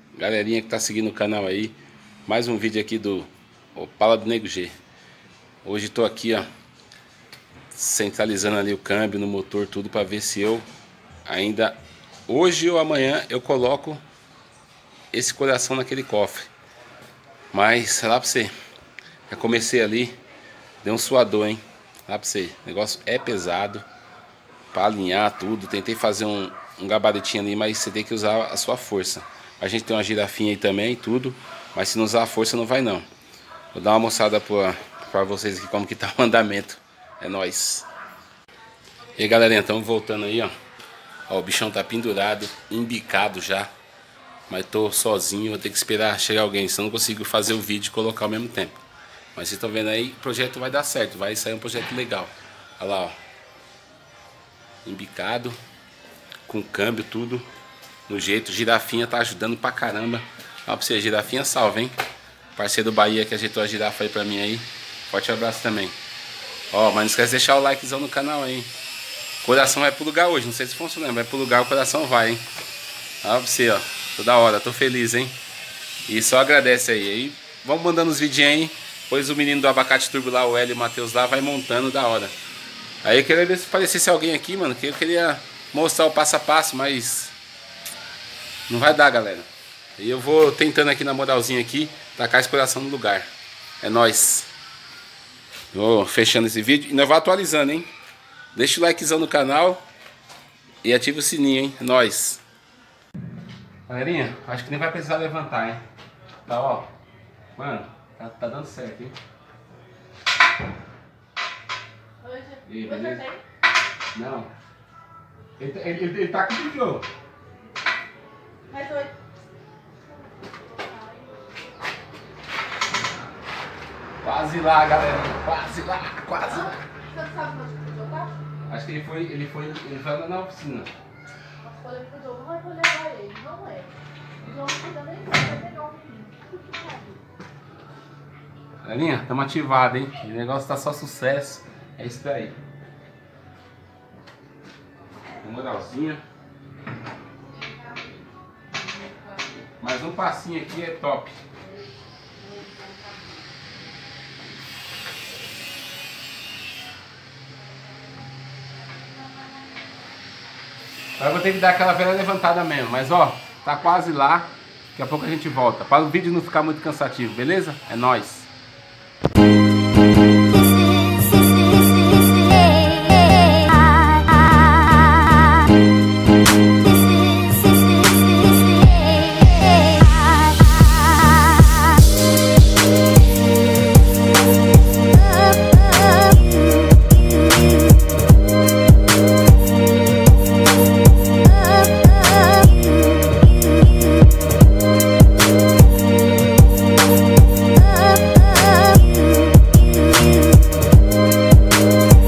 Galerinha que tá seguindo o canal aí. Mais um vídeo aqui do Opala do Nego G. Hoje tô aqui, ó. Centralizando ali o câmbio no motor, tudo para ver se eu ainda hoje ou amanhã eu coloco esse coração naquele cofre. Mas, sei lá pra você. Já comecei ali. Deu um suador, hein? Lá pra você. O negócio é pesado. Pra alinhar tudo. Tentei fazer um, um gabaritinho ali, mas você tem que usar a sua força. A gente tem uma girafinha aí também, tudo, mas se não usar a força não vai não. Vou dar uma moçada para vocês aqui como que tá o andamento. É nóis. E aí galerinha, estamos voltando aí, ó. ó. O bichão tá pendurado, embicado já. Mas tô sozinho, vou ter que esperar chegar alguém, senão não consigo fazer o vídeo e colocar ao mesmo tempo. Mas vocês estão vendo aí, o projeto vai dar certo, vai sair um projeto legal. Olha lá, ó. Embicado com câmbio, tudo no jeito. Girafinha tá ajudando pra caramba. Ó pra você, girafinha salve, hein? Parceiro do Bahia que ajeitou a girafa aí pra mim aí. Forte abraço também. Ó, mas não esquece de deixar o likezão no canal hein? Coração vai pro lugar hoje, não sei se funciona, vai pro lugar o coração vai, hein? Ó pra você, ó. Toda hora, tô feliz, hein? E só agradece aí. aí vamos mandando os vidinhos aí. Depois o menino do abacate turbo lá, o Hélio Matheus lá, vai montando da hora. Aí eu queria ver se aparecesse alguém aqui, mano, que eu queria mostrar o passo a passo, mas não vai dar, galera. E eu vou tentando aqui na moralzinha aqui, tacar esse coração no lugar. É nóis. Vou fechando esse vídeo e nós vamos atualizando, hein? Deixa o likezão no canal e ativa o sininho, hein? É nóis. Galerinha, acho que nem vai precisar levantar, hein? Tá, ó. Mano, tá, tá dando certo, hein? Hoje, E beleza? Não. Ele, tá- ele, ele, ele tá com o Joe. Mais oito. Quase lá, galera. Quase lá, quase lá. Você não sabe onde o João tá? Acho que ele foi, ele foi, ele foi andar na oficina. Mas quando ele João não vai poder levar ele, não é. O João não cuida nem disso, vai pegar o menino. Puta que pariu. Galinha, tamo ativado, hein? O negócio tá só sucesso. É isso daí. Moralzinha. Mais um passinho aqui é top. Agora vou ter que dar aquela velha levantada mesmo, mas ó, tá quase lá. Daqui a pouco a gente volta. Para o vídeo não ficar muito cansativo, beleza? É nóis.